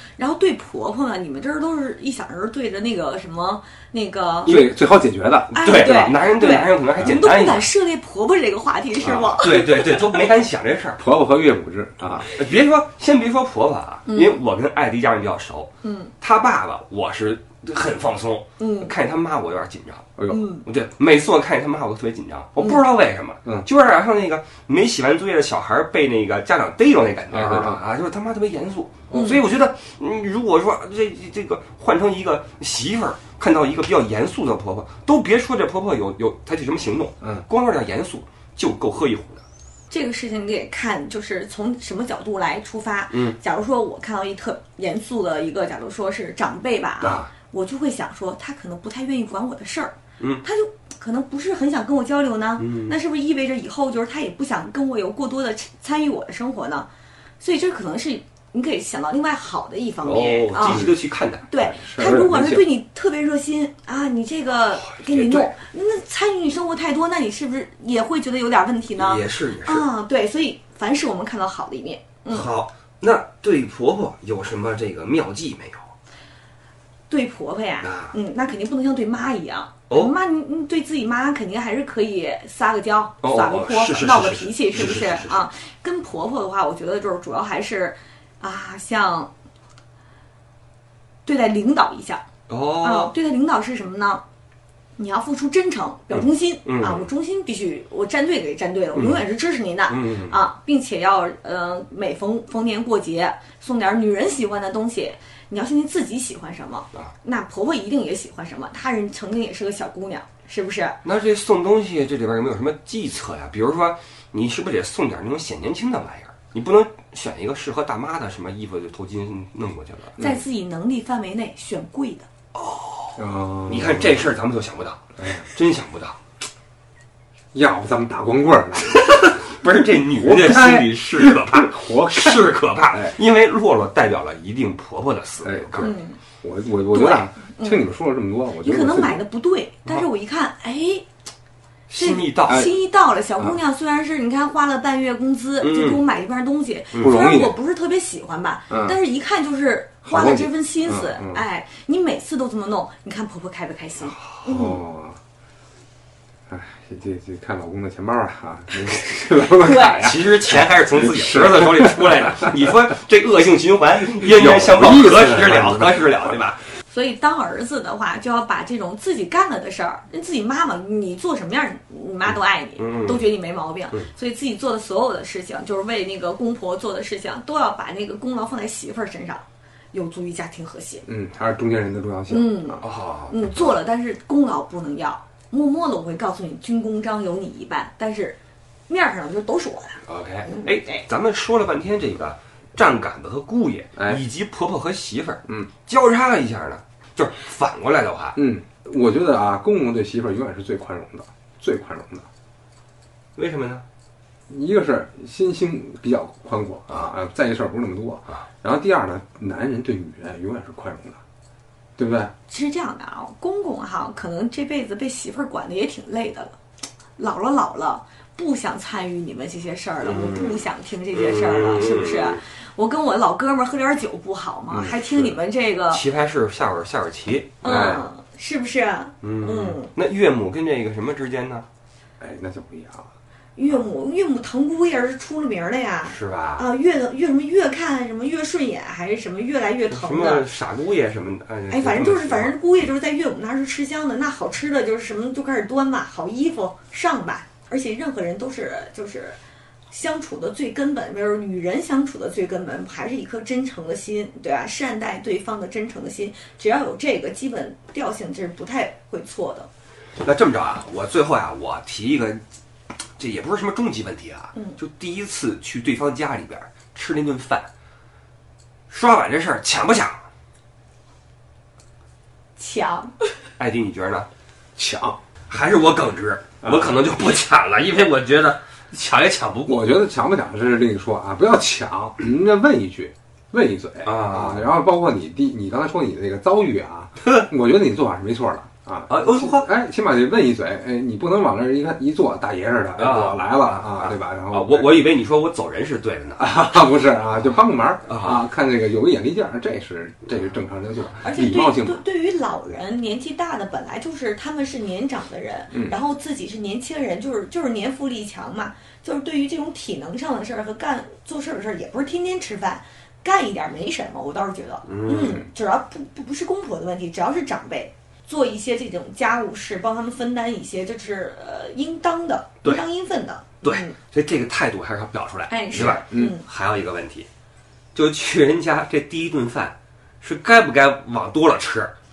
然后对婆婆们，你们这儿都是一小人儿对着那个什么那个，嗯最最好解决的，哎对对吧，男人对对男人啊可能还你简们都单不一点敢，涉猎婆婆这个话题是吗？对对对，都没敢想这事儿。婆婆和岳母制啊，别说，先别说婆婆啊，因为我跟艾迪家人比较熟，嗯他爸爸我是很放松，嗯看见他妈我有点紧张。哎呦，嗯，对，每次我看见他妈，我都特别紧张，我不知道为什么，嗯就是好像那个没写完作业的小孩被那个家长逮着那感觉嗯似的啊，就是他妈特别严肃。所以我觉得，嗯，如果说这这个换成一个媳妇儿，看到一个比较严肃的婆婆，都别说这婆婆有有采取什么行动，嗯，光说点严肃就够喝一壶的。这个事情你得看，就是从什么角度来出发。嗯，假如说我看到一特严肃的一个，假如说是长辈吧，啊我就会想说，他可能不太愿意管我的事儿，嗯，他就可能不是很想跟我交流呢，嗯那是不是意味着以后就是他也不想跟我有过多的参与我的生活呢？所以这可能是你可以想到另外好的一方面、啊，哦，积极的去看待，对是他，如果人是性对你特别热心啊，你这个给也你哦对弄，那参与你生活太多，那你是不是也会觉得有点问题呢？也是也是。啊，对，所以凡是我们看到好的一面，好，那对婆婆有什么这个妙计没有？对婆婆呀啊，嗯，那肯定不能像对妈一样。哦妈，你你对自己妈肯定还是可以撒个娇、哦耍个哦泼是是、闹个是是脾气，是不是是是是啊？跟婆婆的话，我觉得就是主要还是啊，像对待领导一下啊哦，，对待领导是什么呢？你要付出真诚，表忠心嗯嗯啊！我忠心必须，我站队给站队了，我永远是支持您的嗯啊！并且要呃，每逢逢年过节送点女人喜欢的东西，你要相信自己喜欢什么啊，那婆婆一定也喜欢什么。她人曾经也是个小姑娘，是不是？那这送东西这里边有没有什么计策呀？比如说，你是不是得送点那种显年轻的玩意儿？你不能选一个适合大妈的什么衣服就头巾弄过去了。在自己能力范围内选贵的，嗯哦你看这事儿咱们就想不到，真想不到。要不咱们打光棍儿呢？ 不是这女人的心里是可怕，活该是可怕哎，因为洛洛代表了一定婆婆的思维哎。我告诉你，我我我觉得啊，听你们说了这么多，我觉嗯你得可我能自己买的不对，但是我一看，哎，心意到，心意到了，小姑娘虽然是你看花了半月工资嗯就给我买一盘东西，嗯不虽容易然我不是特别喜欢吧嗯，但是一看就是花好了东西这份心思嗯嗯。哎，你每次都这么弄，你看婆婆开不开心？哦，嗯哎，这这这看老公的钱包啊，啊，老公的卡呀，其实钱还是从自己儿子手里出来的。你说这恶性循环，冤冤相报有意思何时了？何时了，对吧？所以当儿子的话，就要把这种自己干了的事儿，那自己妈妈你做什么样，你妈都爱你，嗯都觉得你没毛病嗯。所以自己做的所有的事情，就是为那个公婆做的事情，都要把那个功劳放在媳妇儿身上，有助于家庭和谐。嗯，还是中间人的重要性，嗯啊，哦，嗯，做了，但是功劳不能要。默默的我会告诉你，军功章有你一半，但是面儿上就都是我的。 OK，哎，嗯咱们说了半天这个站杆子和姑爷，哎以及婆婆和媳妇儿，嗯，交叉了一下呢，就是反过来的话，嗯，我觉得啊，公公对媳妇儿永远是最宽容的，最宽容的。为什么呢？一个是心胸比较宽广啊啊，在意事儿不是那么多啊。然后第二呢，男人对女人永远是宽容的，对不对？其实这样的啊，公公哈，可能这辈子被媳妇儿管的也挺累的了，老了老了，不想参与你们这些事儿了，嗯我不想听这些事儿了，是不是？我跟我老哥们儿喝点酒不好嗯吗？还听你们这个，棋牌室下边下边棋，哎嗯，是不是？嗯，那岳母跟这个什么之间呢？哎，那就不一样了。岳母岳母堂姑也是出了名儿的呀。是吧？啊，越越什么越看什么越顺眼，还是什么越来越什疼么的。傻姑爷什么的，嗯哎，哎反正就是，反正姑爷就是在岳母那儿是吃香的，那好吃的就是什么就开始端吧，好衣服上吧，而且任何人都是就是相处的最根本，就是与人相处的最根本还是一颗真诚的心，对吧、善待对方的真诚的心，只要有这个基本调性，这是不太会错的。那这么着啊，我最后啊，我提一个，这也不是什么终极问题啊，嗯就第一次去对方家里边儿吃那顿饭，刷碗这事儿抢不抢？强，艾迪，你觉得呢？抢，还是我耿直，啊我可能就不抢了，因为我觉得抢也抢不过。我觉得抢不抢是另说啊，不要抢，人家问一句，问一嘴啊然后包括你第，你刚才说你的那个遭遇啊，我觉得你做法是没错的啊。啊，我我哎，起码得问一嘴，哎，你不能往那儿一看一坐，大爷似的，哎啊我来了啊啊，对吧？然啊，后我我以为你说我走人是对的呢。 啊，不是啊，就帮个忙啊啊，看这个有个眼力劲儿，这是这是正常人做法，而且礼貌对性对 嘛。对于老人年纪大的，本来就是他们是年长的人，嗯然后自己是年轻人，就是就是年富力强嘛，就是对于这种体能上的事儿和干做事儿的事儿，也不是天天吃饭，干一点儿没什么，我倒是觉得，嗯，只要不不不是公婆的问题，只要是长辈。做一些这种家务事，帮他们分担一些，这是呃应当的、对应当应分的。对嗯，所以这个态度还是要表出来，哎是吧？嗯嗯，还有一个问题，就去人家这第一顿饭是该不该往多了吃？